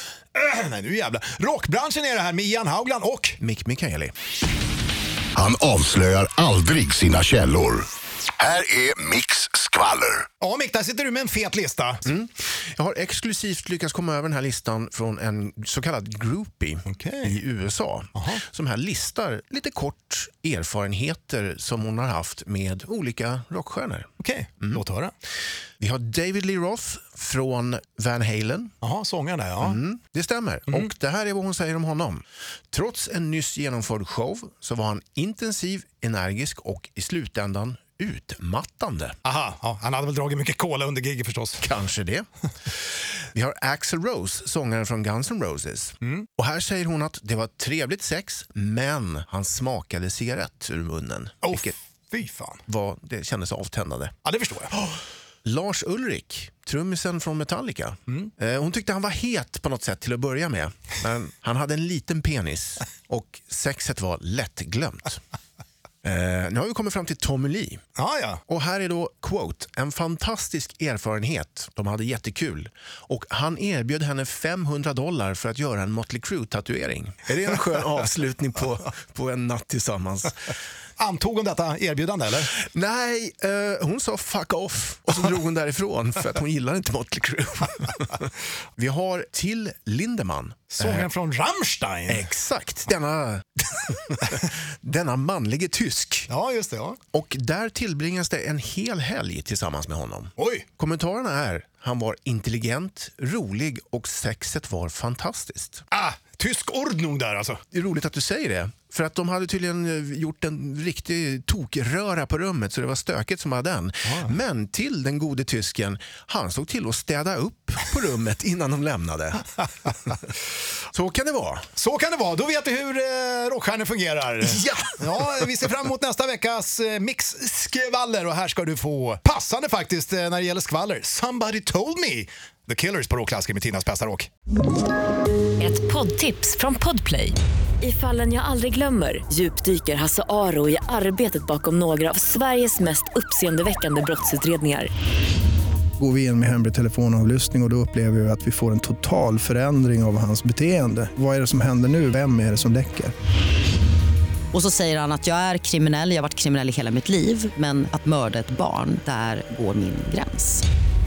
Nej, nu jävlar. Rockbranschen är det här med Ian Haugland och Mick Mikaeli. Han avslöjar aldrig sina källor. Här är Mix skvaller. Ja, Mick, där sitter du med en fet lista. Jag har exklusivt lyckats komma över den här listan från en så kallad groupie Okej. i USA. Som här listar lite kort erfarenheter som hon har haft med olika rockstjärnor. Okej, låt höra. Vi har David Lee Roth från Van Halen. Jaha, sångaren där, ja. Mm, det stämmer. Och det här är vad hon säger om honom. Trots en nyss genomförd show så var han intensiv, energisk och i slutändan utmattande. Aha, ja, han hade väl dragit mycket cola under giget förstås. Kanske det. Vi har Axl Rose, sångaren från Guns N' Roses. Och här säger hon att det var trevligt sex, men han smakade cigarett ur munnen. Oh, Vilket fy fan. var, det kändes avtändande. Ja, det förstår jag. Lars Ulrik, trummisen från Metallica. Eh, hon tyckte han var het på något sätt till att börja med. Men han hade en liten penis och sexet var lättglömt. Eh, nu har vi kommit fram till Tommy Lee. Ja, ja. Och här är då, quote, en fantastisk erfarenhet. De hade jättekul. Och han erbjöd henne 500 dollar för att göra en Motley Crue-tatuering. Är det en skön avslutning på, på en natt tillsammans? Antog hon detta erbjudande, eller? Äh. Nej, eh, hon sa fuck off och så drog hon därifrån för att hon gillar inte Motley Crue. Vi har till Lindemann. Sångaren från Rammstein. Exakt, denna, denna manlige tysk. Ja, just det. Ja. Och där tillbringas det en hel helg tillsammans med honom. Oj! Kommentarerna är han var intelligent, rolig och sexet var fantastiskt. Ah, tysk ordnung där alltså. Det är roligt att du säger det. För att de hade tydligen eh, gjort en riktig tokröra på rummet så det var stökigt som hade den. Men till den gode tysken, han såg till att städa upp på rummet innan de lämnade. så kan det vara. Så kan det vara. Då vet vi hur eh, rockstjärnor fungerar. Ja! Ja, vi ser fram emot nästa veckas eh, mix-skvaller och här ska du få, passande faktiskt eh, när det gäller skvaller, Somebody Told Me! The Killers på rockklassiker med Tinas bästa rock. Ett poddtips från Podplay. I fallen jag aldrig glömmer djupdyker Hasse Aro i arbetet bakom några av Sveriges mest uppseendeväckande brottsutredningar. Går vi in med hemlig telefonavlyssning och, och då upplever vi att vi får en total förändring av hans beteende. Vad är det som händer nu? Vem är det som läcker? Och så säger han att jag är kriminell, jag har varit kriminell i hela mitt liv men att mörda ett barn, där går min gräns.